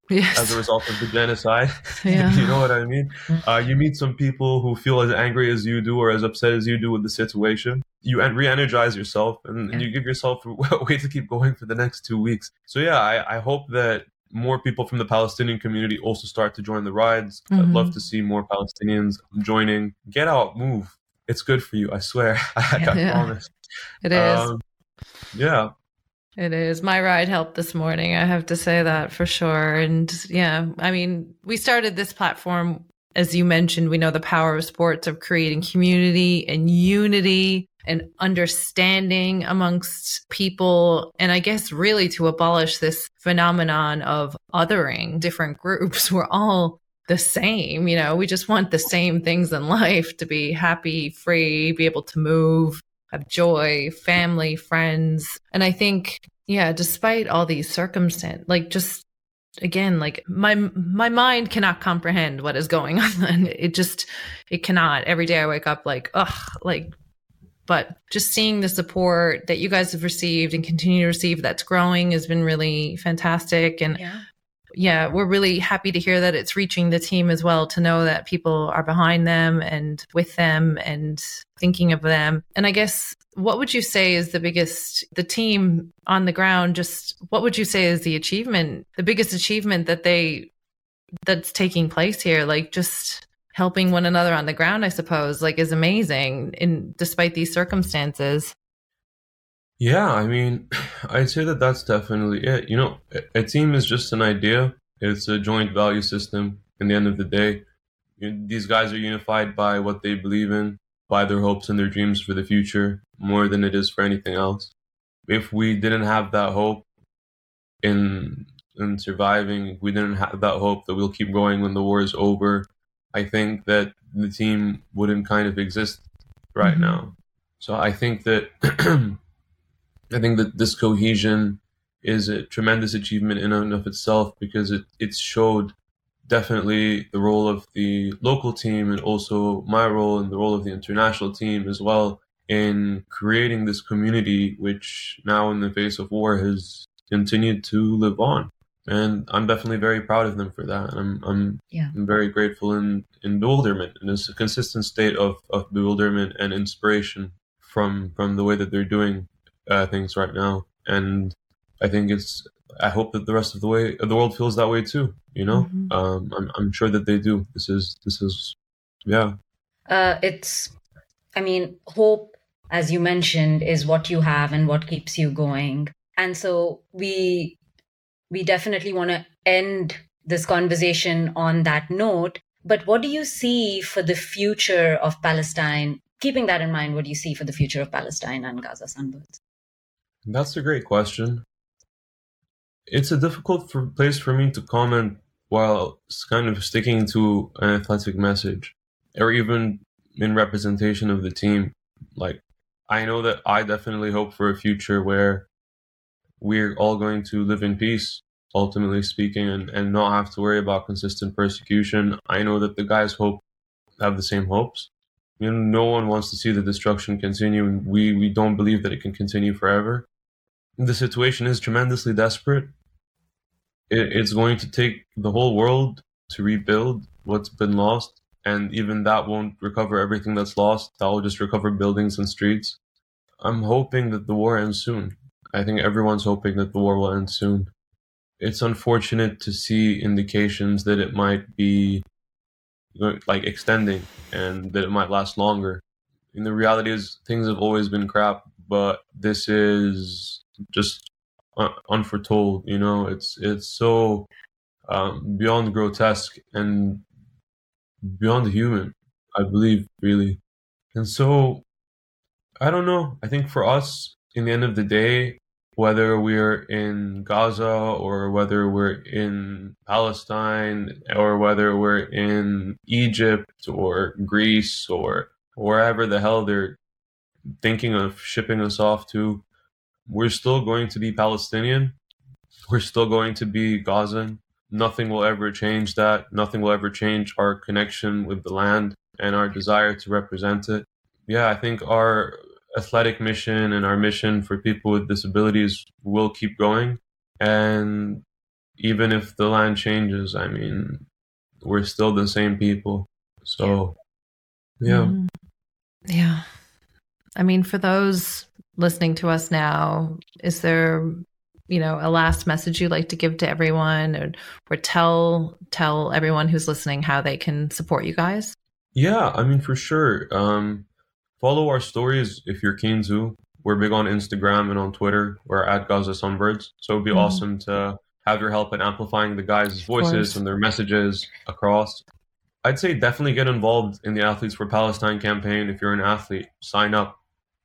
yes. as a result of the genocide. Yeah. you know what I mean? Uh, you meet some people who feel as angry as you do or as upset as you do with the situation. You re energize yourself and, yeah. and, you give yourself a way to keep going for the next two weeks. So, yeah, I, I hope that more people from the Palestinian community also start to join the rides. Mm-hmm. I'd love to see more Palestinians joining. Get out, move it's good for you. I swear. I, yeah. promise. It is. Um, yeah. It is. My ride helped this morning. I have to say that for sure. And yeah, I mean, we started this platform, as you mentioned, we know the power of sports of creating community and unity and understanding amongst people. And I guess really to abolish this phenomenon of othering different groups. We're all the same. You know, we just want the same things in life to be happy, free, be able to move, have joy, family, friends. And I think, yeah, despite all these circumstances, like just again, like my my mind cannot comprehend what is going on. It just it cannot. Every day I wake up like, ugh, like but just seeing the support that you guys have received and continue to receive that's growing has been really fantastic and yeah yeah, we're really happy to hear that it's reaching the team as well to know that people are behind them and with them and thinking of them. And I guess what would you say is the biggest, the team on the ground, just what would you say is the achievement, the biggest achievement that they, that's taking place here? Like just helping one another on the ground, I suppose, like is amazing in despite these circumstances. Yeah, I mean, I'd say that that's definitely it. You know, a team is just an idea. It's a joint value system. In the end of the day, these guys are unified by what they believe in, by their hopes and their dreams for the future, more than it is for anything else. If we didn't have that hope in in surviving, if we didn't have that hope that we'll keep going when the war is over, I think that the team wouldn't kind of exist right mm-hmm. now. So I think that I think that this cohesion is a tremendous achievement in and of itself because it, it showed definitely the role of the local team and also my role and the role of the international team as well in creating this community which now in the face of war has continued to live on and i'm definitely very proud of them for that i'm i'm, yeah. I'm very grateful in in bewilderment and it's a consistent state of of bewilderment and inspiration from from the way that they're doing uh, things right now and i think it's I hope that the rest of the way the world feels that way too. You know, mm-hmm. um, I'm I'm sure that they do. This is this is, yeah. Uh, it's, I mean, hope, as you mentioned, is what you have and what keeps you going. And so we we definitely want to end this conversation on that note. But what do you see for the future of Palestine? Keeping that in mind, what do you see for the future of Palestine and Gaza Sunbirds? That's a great question it's a difficult for, place for me to comment while kind of sticking to an athletic message or even in representation of the team. Like, I know that I definitely hope for a future where we're all going to live in peace, ultimately speaking, and, and not have to worry about consistent persecution. I know that the guys hope have the same hopes. You know, no one wants to see the destruction continue, we, we don't believe that it can continue forever the situation is tremendously desperate. It, it's going to take the whole world to rebuild what's been lost, and even that won't recover everything that's lost. That will just recover buildings and streets. I'm hoping that the war ends soon. I think everyone's hoping that the war will end soon. It's unfortunate to see indications that it might be like extending and that it might last longer. And the reality is things have always been crap, but this is just unforetold. You know, it's it's so um, beyond grotesque and beyond human. I believe really, and so I don't know. I think for us, in the end of the day, whether we're in Gaza or whether we're in Palestine or whether we're in Egypt or Greece or wherever the hell they're thinking of shipping us off to, we're still going to be Palestinian. We're still going to be Gazan. Nothing will ever change that. Nothing will ever change our connection with the land and our desire to represent it. Yeah, I think our athletic mission and our mission for people with disabilities will keep going. And even if the land changes, I mean, we're still the same people. So, yeah. Mm. Yeah. I mean, for those listening to us now, is there you know a last message you'd like to give to everyone or, or tell tell everyone who's listening how they can support you guys? Yeah i mean for sure. Um follow our stories if you're keen to. We're big on instagram and on twitter. We're at gaza sunbirds. So it'd be mm-hmm. awesome to have your help in amplifying the guys' voices and their messages across. I'd say definitely get involved in the athletes for palestine campaign if you're an athlete. Sign up